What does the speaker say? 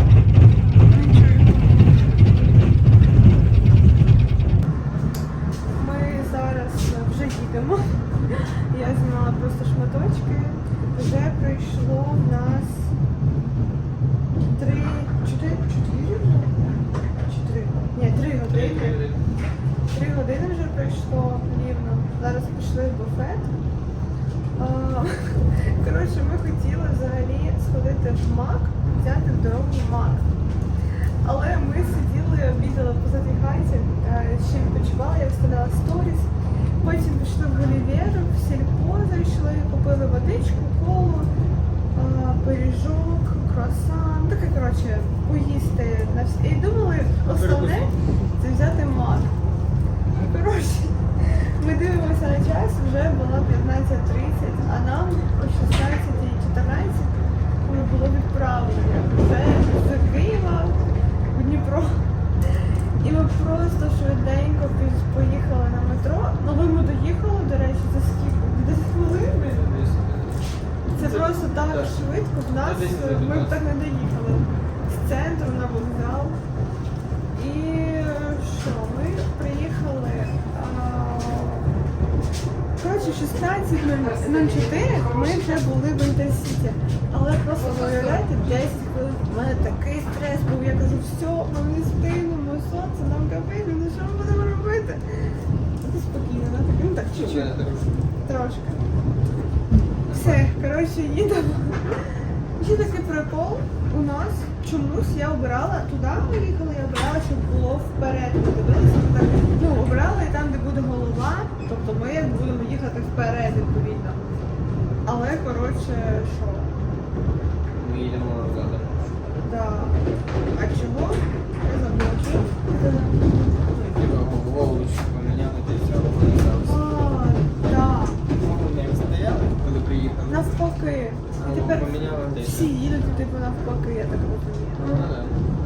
Ми зараз вже їдемо. Я знімала просто шматочки. Вже пройшло в нас три, чотири, чотири вже? Чи три? Ні, три години. Три години вже пройшло рівно. Зараз пішли в буфет. А, Коротше, ми хотіли взагалі сходити в Мак, взяти в дорогу Мак. Але ми сиділи, обідали по цій хаті, е, ще відпочивали, я вставляла сторіс. Потім пішли в Гулівер, в сільпо зайшли, купили водичку, колу, е, пиріжок, круасан. Таке, коротше, поїсти на всі. І думали, основне це взяти мак. Ну, коротше, ми дивимося на час, вже було 15.30, а нам о 16.14 було відправлення. Це з Києва в Дніпро. І ми просто швиденько пі- поїхали на метро. Ну ви ми доїхали, до речі, за скільки? 10 хвилин? Це просто так швидко. В нас Та десь е, ми б 15. так не доїхали з центру на вокзал. І е, що, ми приїхали. а, Коротше, 16.04 ми вже були в Інтерсіті. Але просто уявляєте, 10 хвилин. У мене такий стрес був. Я кажу, все, ми не встигнемо, сонце, нам капець, ну що ми будемо робити? Ти спокійно, так, ну так, чуть-чуть. Трошки. Все, коротше, їдемо. Ще такий прикол у нас чомусь я обирала туди ми їхали, я обирала, щоб було вперед. Ми дивилися, ми так, ну, обирала і там, де буде голова, тобто ми як будемо їхати вперед, відповідно. Але коротше, що? Ми їдемо назад. Да. А чого? Я забула. Типа голову поміняли, вони зараз. А, да. Ми стояли, коли приїхали. Навпаки. Тепер поміняли, всі все. їдуть, типу, навпаки, я так розумію. Ну.